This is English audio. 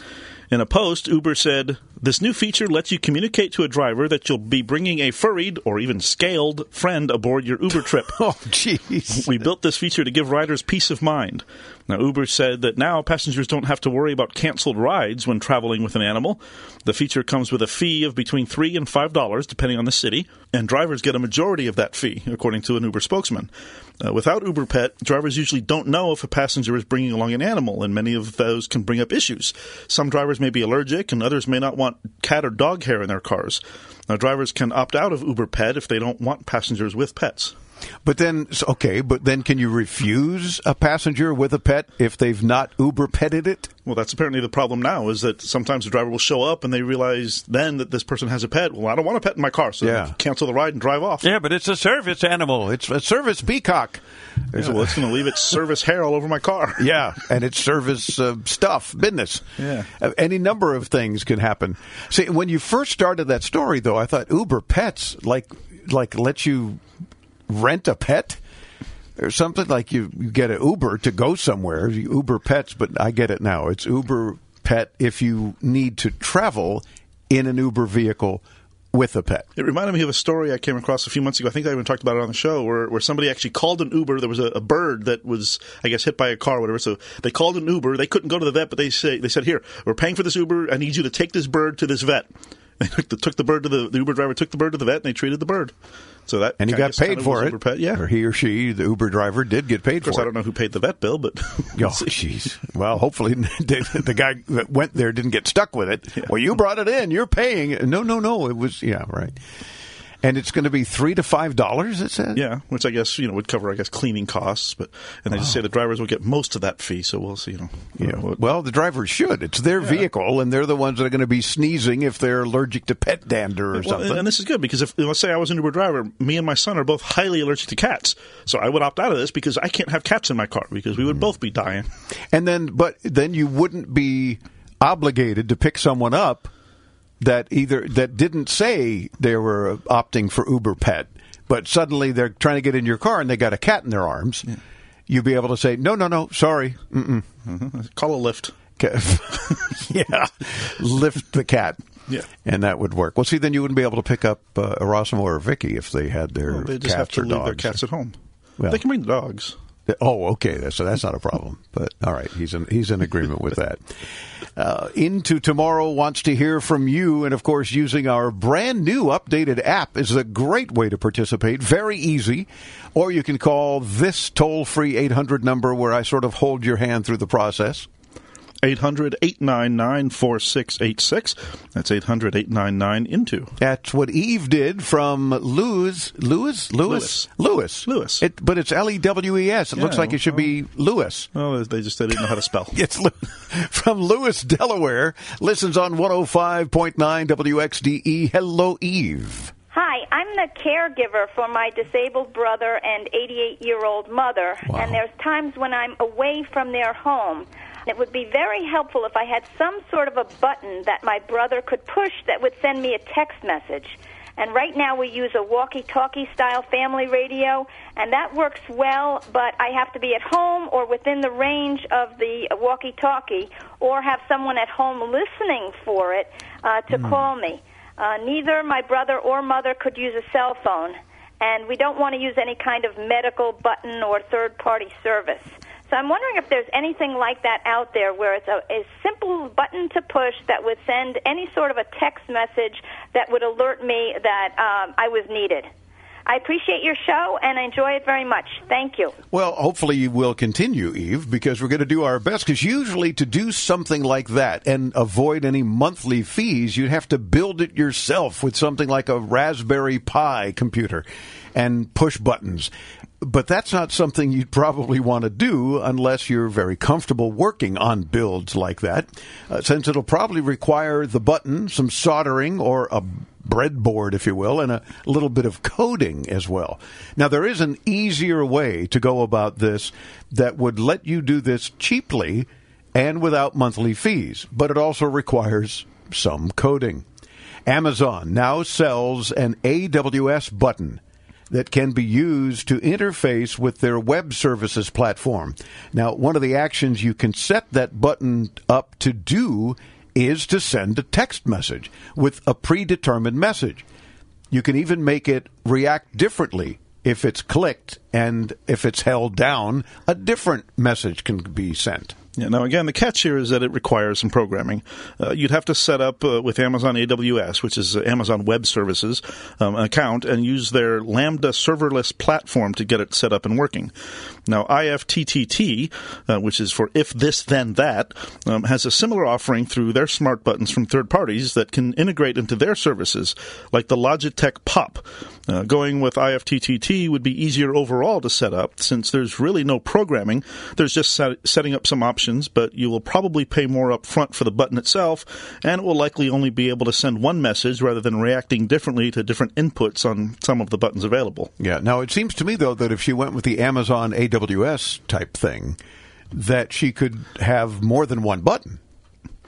In a post, Uber said, This new feature lets you communicate to a driver that you'll be bringing a furried or even scaled friend aboard your Uber trip. oh, jeez. We built this feature to give riders peace of mind. Now, Uber said that now passengers don't have to worry about canceled rides when traveling with an animal. The feature comes with a fee of between three and five dollars, depending on the city, and drivers get a majority of that fee, according to an Uber spokesman. Uh, without Uber Pet, drivers usually don't know if a passenger is bringing along an animal, and many of those can bring up issues. Some drivers may be allergic, and others may not want cat or dog hair in their cars. Now, drivers can opt out of Uber Pet if they don't want passengers with pets. But then, okay, but then can you refuse a passenger with a pet if they've not Uber petted it? Well, that's apparently the problem now. Is that sometimes the driver will show up and they realize then that this person has a pet. Well, I don't want a pet in my car, so Yeah. cancel the ride and drive off. Yeah, but it's a service animal. It's a service peacock. Yeah, well, it's going to leave its service hair all over my car. Yeah, and it's service uh, stuff, business. Yeah. Uh, Any number of things can happen. See, when you first started that story, though, I thought Uber Pets like like let you rent a pet or something like you, you get an Uber to go somewhere. You Uber Pets, but I get it now. It's Uber Pet if you need to travel in an Uber vehicle with a pet. It reminded me of a story I came across a few months ago. I think I even talked about it on the show, where, where somebody actually called an Uber. There was a, a bird that was, I guess, hit by a car or whatever. So they called an Uber. They couldn't go to the vet, but they say they said, "Here, we're paying for this Uber. I need you to take this bird to this vet." They took the, took the bird to the, the Uber driver took the bird to the vet, and they treated the bird. So that And he got paid for it. Uber. Yeah, Or he or she, the Uber driver, did get paid of course, for I don't know who paid the vet bill, but Oh, jeez. Well, hopefully the the guy that went there didn't get stuck with it. Well, you brought it in. You're paying. No, no, no. It was yeah, right. And it's going to be three to five dollars. It said. yeah, which I guess you know would cover I guess cleaning costs, but and they just say the drivers will get most of that fee. So we'll see. You know, Yeah. what- Well, the drivers should. It's their vehicle, and they're the ones that are going to be sneezing if they're allergic to pet dander or Well, something. and this is good because if let's say I was an Uber driver, me and my son are both highly allergic to cats, so I would opt out of this because I can't have cats in my car because we would mm. both be dying. And then, but then you wouldn't be obligated to pick someone up that either that didn't say they were opting for Uber Pet, but suddenly they're trying to get in your car and they got a cat in their arms. You'd be able to say, no, no, no, sorry, mm-mm. Call a Lyft. Yeah, lift the cat. Yeah. and that would work. Well, see, then you wouldn't be able to pick up uh, Erasmo or Vicky if they had their Well, they just cats have to or leave dogs. their cats at home. Well. they can bring the dogs. Oh, okay. So that's not a problem. But all right, he's in he's in agreement with that. Uh, Into tomorrow wants to hear from you, and of course, using our brand new updated app is a great way to participate. Very easy, or you can call this toll free eight hundred number where I sort of hold your hand through the process. 800 899 4686. That's 800 899 into. That's what Eve did from Lewis, Lewis, Lewis, Lewis, Lewis. It, but it's L E W E S. It looks like it should be Lewis. Oh, they just they didn't know how to spell. It's Lew- from Lewes, Delaware. Listens on 105.9 WXDE. Hello, Eve. Hi, I'm the caregiver for my disabled brother and 88 year old mother, Wow. and there's times when I'm away from their home. It would be very helpful if I had some sort of a button that my brother could push that would send me a text message. And right now we use a walkie talkie style family radio, and that works well, but I have to be at home or within the range of the walkie talkie, or have someone at home listening for it uh, to call me. Uh, neither my brother or mother could use a cell phone, and we don't want to use any kind of medical button or third party service. So I'm wondering if there's anything like that out there where it's a, a simple button to push that would send any sort of a text message that would alert me that um, I was needed. I appreciate your show and I enjoy it very much. Thank you. Well, hopefully you will continue, Eve, because we're going to do our best. Because usually to do something like that and avoid any monthly fees, you'd have to build it yourself with something like a Raspberry Pi computer and push buttons. But that's not something you'd probably want to do unless you're very comfortable working on builds like that, uh, since it'll probably require the button, some soldering, or a breadboard, if you will, and a little bit of coding as well. Now, there is an easier way to go about this that would let you do this cheaply and without monthly fees, but it also requires some coding. Amazon now sells an AWS button that can be used to interface with their web services platform. Now, one of the actions you can set that button up to do is to send a text message with a predetermined message. You can even make it react differently. If it's clicked and if it's held down, a different message can be sent. Yeah, now, again, the catch here is that it requires some programming. Uh, you'd have to set up uh, with Amazon AWS, which is uh, Amazon Web Services, um, an account and use their Lambda serverless platform to get it set up and working. Now, IFTTT, uh, which is for if this then that, um, has a similar offering through their smart buttons from third parties that can integrate into their services, like the Logitech Pop. Uh, going with IFTTT would be easier overall to set up since there's really no programming. There's just set- setting up some options, but you will probably pay more up front for the button itself, and it will likely only be able to send one message rather than reacting differently to different inputs on some of the buttons available. Yeah. Now, it seems to me, though, that if she went with the Amazon AWS type thing, that she could have more than one button.